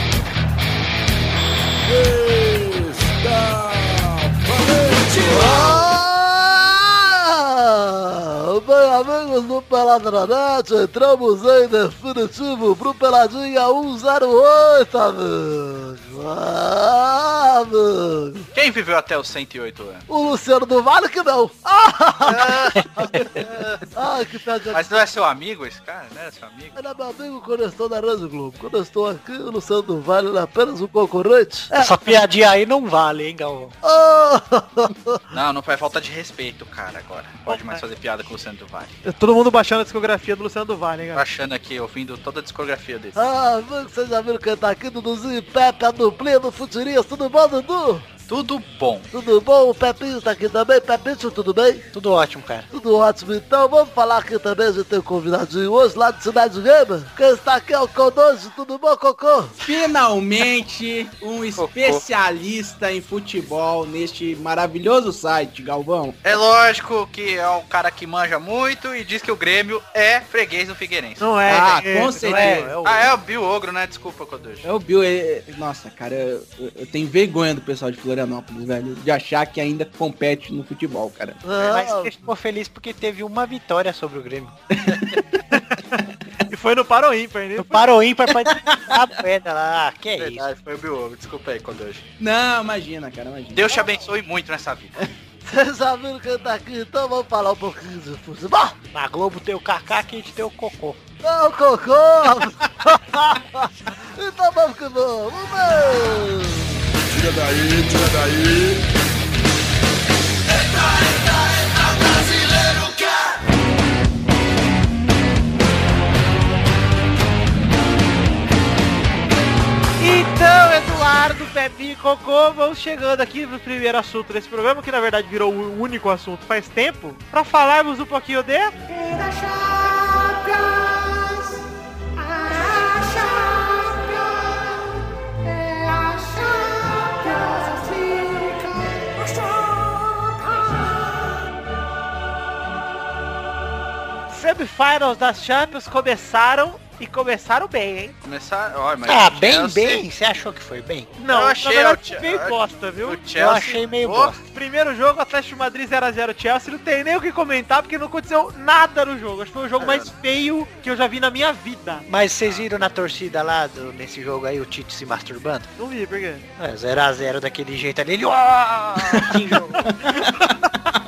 Está valente! Ah, Bem, amigos do Peladronete, entramos em definitivo pro Peladinha 108, amigo. Ah, amigo. Quem viveu até os 108 anos? O Luciano do Vale que não. Ah, Ai, que pega. Mas não é seu amigo esse cara? Não era seu amigo? Era é meu amigo quando eu estou na Rádio Globo. Quando eu estou aqui, o Luciano do Vale é apenas um concorrente. É. Essa piadinha aí não vale, hein, Galvão? Oh. Não, não faz falta de respeito, cara, agora. Não Pode mais fazer piada com o Luciano do Vale. Todo mundo baixando a discografia do Luciano do Vale, hein, Tá Tô galera? achando aqui, ouvindo toda a discografia desse. Ah, amigo, vocês já viram quem tá aqui, Duduzinho, Pepe, a dublê do Futirinhas. Tudo bom, Dudu? Tudo bom. Tudo bom? O Pepinho tá aqui também. Pepinho, tudo bem? Tudo ótimo, cara. Tudo ótimo, então vamos falar aqui também, a gente tem um convidadinho hoje lá de Cidade Gamer. Quem está aqui é o Conosco, tudo bom, É, Cocô? Finalmente, um especialista em futebol neste maravilhoso site, Galvão. É lógico que é um cara que manja muito e diz que o Grêmio é freguês do Figueirense. Não é, Ah, é, com não certeza. é, é o- Ah, é o Bill Ogro, né? Desculpa, Kodush. É o Bill, é- é- nossa, cara, eu, eu- eu tenho vergonha do pessoal de Florianópolis, velho, de achar que ainda compete no futebol, cara. Mas Ah, você ficou feliz porque teve uma vitória sobre o Grêmio. E foi no Paro Ímpar, né? No Paroim pra participar a pedra lá. Ah, que é isso? Verdade, foi o Bill Ogro. Desculpa aí, Kodush. Não, imagina, cara, imagina. Deus te abençoe muito nessa vida. Vocês já viram quem tá aqui, então vamos falar um pouquinho de futebol. Na Globo tem o Kaká, que a gente tem o Cocô. Não, Cocô! então vamos que vamos, vamos! Tira daí, tira daí. Então, Eduardo, Pepinho e Cocô, vamos chegando aqui pro primeiro assunto desse programa, que na verdade virou o único assunto faz tempo, pra falarmos um pouquinho de... Pega Chapas, a Chapas, é a Chapas, fica a Chapas. Semifinals das Champions começaram e começaram bem, hein? Começar... Ó, mas é Ah, o bem, Chelsea- bem. Você achou que foi bem? Não, Eu achei, na verdade, eu- foi meio bosta, viu? O Chelsea... Eu achei Ô, meio bosta. Primeiro jogo, Atlético de Madrid 0x0 Chelsea. Não tem nem o que comentar, porque não aconteceu nada no jogo. Acho que foi o É jogo mais feio que eu já vi na minha vida. Mas vocês viram na torcida lá, do- nesse jogo aí, o Tite se masturbando? Não vi, por quê? É, 0x0 daquele jeito ali, ele... Ah, que jogo.